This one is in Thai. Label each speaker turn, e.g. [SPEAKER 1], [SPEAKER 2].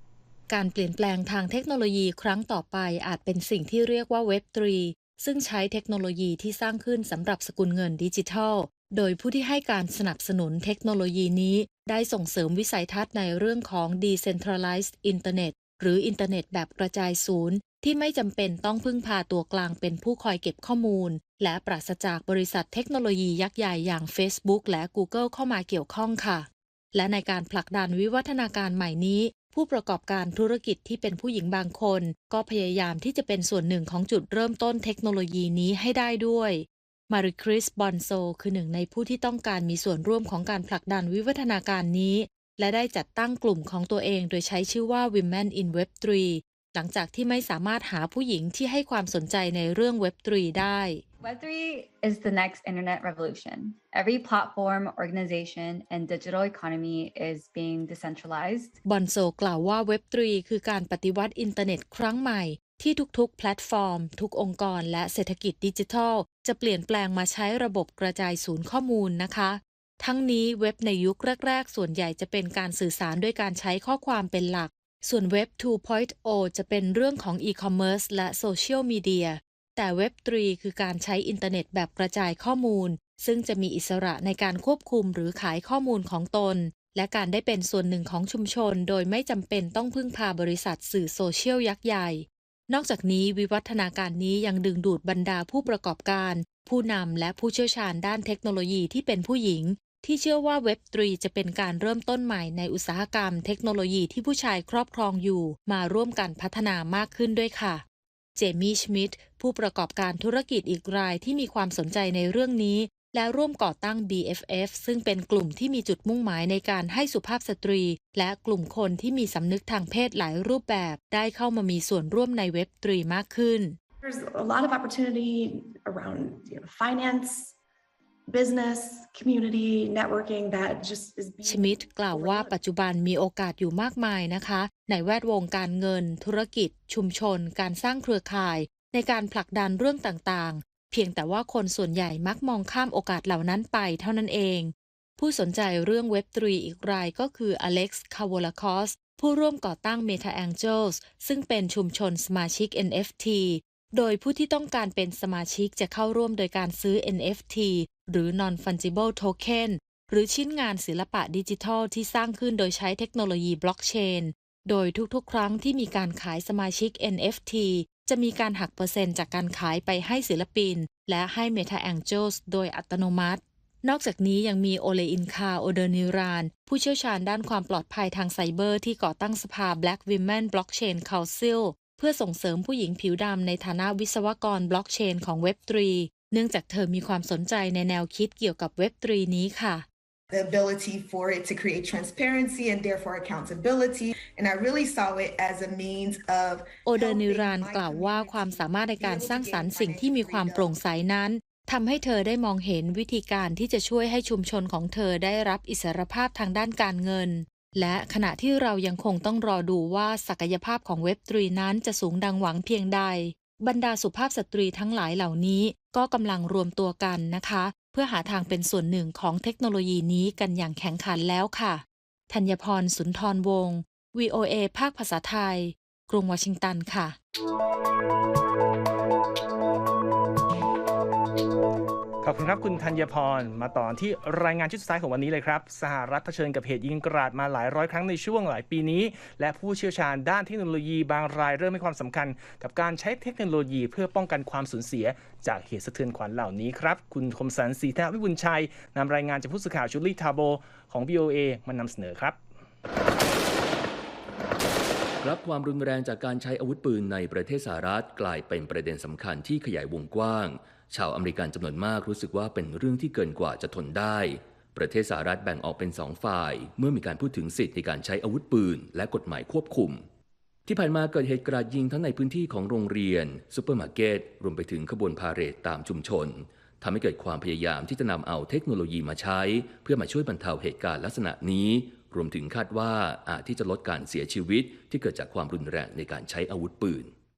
[SPEAKER 1] การเปลี่ยนแปลงทางเทคโนโลยีครั้งต่อไปอาจเป็นสิ่งที่เรียกว่า Web3 ซึ่งใช้เทคโนโลยีที่สร้างขึ้นสำหรับสกุลเงินดิจิทัล โดยผู้ที่ให้การสนับสนุนเทคโนโลยีนี้ ได้ส่งเสริมวิสัยทัศน์ในเรื่องของ Decentralized Internet หรืออินเทอร์เน็ตแบบกระจายศูนย์ ที่ไม่จำเป็นต้องพึ่งพาตัวกลางเป็นผู้คอยเก็บข้อมูล และปราศจากบริษัทเทคโนโลยียักษ์ใหญ่อย่าง Facebook และ Google เข้ามาเกี่ยวข้องค่ะ และในการผลักดันวิวัฒนาการใหม่นี้ผู้ประกอบการธุรกิจที่เป็นผู้หญิงบางคน ก็พยายามที่จะเป็นส่วนหนึ่งของจุดเริ่มต้นเทคโนโลยีนี้ให้ได้ด้วย มาริคริสบอนโซ คือหนึ่งในผู้ที่ต้องการมีส่วนร่วมของการผลักดันวิวัฒนาการนี้ และได้จัดตั้งกลุ่มของตัวเองโดยใช้ชื่อว่า Women in Web3 หลังจากที่ไม่สามารถหาผู้หญิงที่ให้ความสนใจในเรื่อง Web3 ได้
[SPEAKER 2] Web3 is the next internet revolution. Every platform, organization, and digital economy is being decentralized.
[SPEAKER 1] บอนโซกล่าวว่า Web3 คือการปฏิวัติอินเทอร์เน็ตครั้งใหม่ ที่ทุกๆ แพลตฟอร์ม ทุกองค์กร และเศรษฐกิจดิจิทัล จะเปลี่ยนแปลงมาใช้ระบบกระจายศูนย์ข้อมูลนะคะ ทั้งนี้เว็บในยุคแรก ๆ ส่วนใหญ่จะเป็นการสื่อสารด้วยการใช้ข้อความเป็นหลัก ส่วนเว็บ 2.0 จะเป็นเรื่องของอีคอมเมิร์ซและโซเชียลมีเดีย แต่เว็บ 3 คือการใช้อินเทอร์เน็ตแบบกระจายข้อมูล ซึ่งจะมีอิสระในการควบคุมหรือขายข้อมูลของตนและการได้เป็นส่วนหนึ่งของชุมชน โดยไม่จำเป็นต้องพึ่งพาบริษัทสื่อโซเชียลยักษ์ใหญ่ นอกจากนี้วิวัฒนาการนี้ยังดึงดูดบรรดาผู้ประกอบการ ผู้นำและผู้เชี่ยวชาญด้านเทคโนโลยีที่เป็นผู้หญิง ที่เชื่อว่าเว็บ3จะเป็นการเริ่มต้นใหม่ในอุตสาหกรรมเทคโนโลยีที่ผู้ชายครอบครองอยู่ มาร่วมกันพัฒนามากขึ้นด้วยค่ะเจมี่ชมิดผู้ประกอบการธุรกิจอีกรายที่มีความสนใจในเรื่องนี้ และร่วมก่อตั้ง BFF ซึ่งเป็นกลุ่มที่มีจุดมุ่งหมายในการให้สุภาพสตรี และกลุ่มคนที่มีสำนึกทางเพศหลายรูปแบบ ได้เข้ามามีส่วนร่วมในเว็บ3มากขึ้น
[SPEAKER 3] There's a lot of opportunity around you know, finance, business, community, networking that just is
[SPEAKER 1] ช
[SPEAKER 3] being
[SPEAKER 1] มิดกล่าวว่าปัจจุบันมีโอกาสอยู่มากมายนะคะ ในแวดวงการเงิน ธุรกิจ ชุมชน การสร้างเครือข่าย ในการผลักดันเรื่องต่างๆ เพียงแต่ว่าคนส่วนใหญ่มักมองข้ามโอกาสเหล่านั้นไปเท่านั้นเอง ผู้สนใจเรื่องเว็บ3อีกรายก็คืออเล็กซ์คาวลาคอสผู้ร่วมก่อตั้ง Meta Angels ซึ่งเป็นชุมชนสมาชิก NFT โดยผู้ที่ต้องการเป็นสมาชิกจะเข้าร่วมโดยการซื้อ NFT หรือ Non-Fungible Token หรือชิ้นงานศิลปะดิจิทัลที่สร้างขึ้นโดยใช้เทคโนโลยีบล็อกเชน โดยทุกๆ ครั้งที่มีการขายสมาชิก NFT จะมีการหักเปอร์เซ็นต์จากการขายไปให้ศิลปิน และให้ Meta Angels โดยอัตโนมัติ นอกจากนี้ยังมีโอเลอินคาโอเดนิราน ผู้เชี่ยวชาญด้านความปลอดภัยทางไซเบอร์ที่ก่อตั้งสภา Black Women Blockchain Council เพื่อส่งเสริมผู้หญิงผิวดำในฐานะวิศวกรบล็อกเชนของ Web3 เนื่องจากเธอมีความสนใจในแนวคิดเกี่ยวกับ Web3 นี้ค่ะ
[SPEAKER 4] the ability for it to create transparency and therefore accountability. And I really saw it as a means of
[SPEAKER 1] โอเดนิ
[SPEAKER 4] helping
[SPEAKER 1] ราน
[SPEAKER 4] my
[SPEAKER 1] กล่าวว่า
[SPEAKER 4] community
[SPEAKER 1] ความสามารถในการ
[SPEAKER 4] be able
[SPEAKER 1] สร้าง
[SPEAKER 4] to
[SPEAKER 1] สรรค์
[SPEAKER 4] gain
[SPEAKER 1] สิ่งที่มีความ
[SPEAKER 4] financial
[SPEAKER 1] โปร่ง
[SPEAKER 4] freedom.
[SPEAKER 1] ใสนั้นทำให้เธอได้มองเห็นวิธีการที่จะช่วยให้ชุมชนของเธอได้รับอิสรภาพทางด้านการเงิน และขณะที่เรายังคงต้องรอดูว่าศักยภาพของเว็บ3นั้นจะสูงดังหวังเพียงใด บรรดาสุภาพสตรีทั้งหลายเหล่านี้ก็กำลังรวมตัวกันนะคะ เพื่อหาทางเป็นส่วนหนึ่งของเทคโนโลยีนี้กันอย่างแข็งขันแล้วค่ะธัญพรสุนทรวงศ์ VOA ภาคภาษาไทย กรุงวอชิงตันค่ะ
[SPEAKER 5] ขอบคุณครับคุณธัญพร มาต่อที่รายงานชุดสุดท้ายของวันนี้เลยครับ สหรัฐเผชิญกับเหตุยิงกราดมาหลายร้อยครั้งในช่วงหลายปีนี้ และผู้เชี่ยวชาญด้านเทคโนโลยีบางรายเริ่มให้ความสำคัญ กับการใช้เทคโนโลยีเพื่อป้องกันความสูญเสีย จากเหตุสะเทือนขวัญเหล่านี้ครับ คุณคมสันต์ศรีธนวิบุญชัยนำรายงานจากผู้สื่อข่าวชุลี่ทาโบของ BOA มานำเสนอครับ
[SPEAKER 6] รับความรุนแรงจากการใช้อาวุธปืนในประเทศสหรัฐกลายเป็นประเด็นสำคัญที่ขยายวงกว้าง ชาวอเมริกันจำนวนมากรู้สึกว่าเป็นเรื่องที่เกินกว่าจะทนได้ ประเทศสหรัฐแบ่งออกเป็นสองฝ่าย เมื่อมีการพูดถึงสิทธิในการใช้อาวุธปืน และกฎหมายควบคุม ที่ผ่านมาเกิดเหตุกราดยิงทั้งในพื้นที่ของโรงเรียนซูเปอร์มาร์เก็ตรวมไปถึงขบวนพาเหรดตามชุมชนทำให้เกิดความพยายามที่จะนำเอาเทคโนโลยีมาใช้ เพื่อมาช่วยบรรเทาเหตุการณ์ลักษณะนี้ รวมถึงคาดว่าอาจที่จะลดการเสียชีวิตที่เกิดจากความรุนแรงในการใช้อาวุธปืน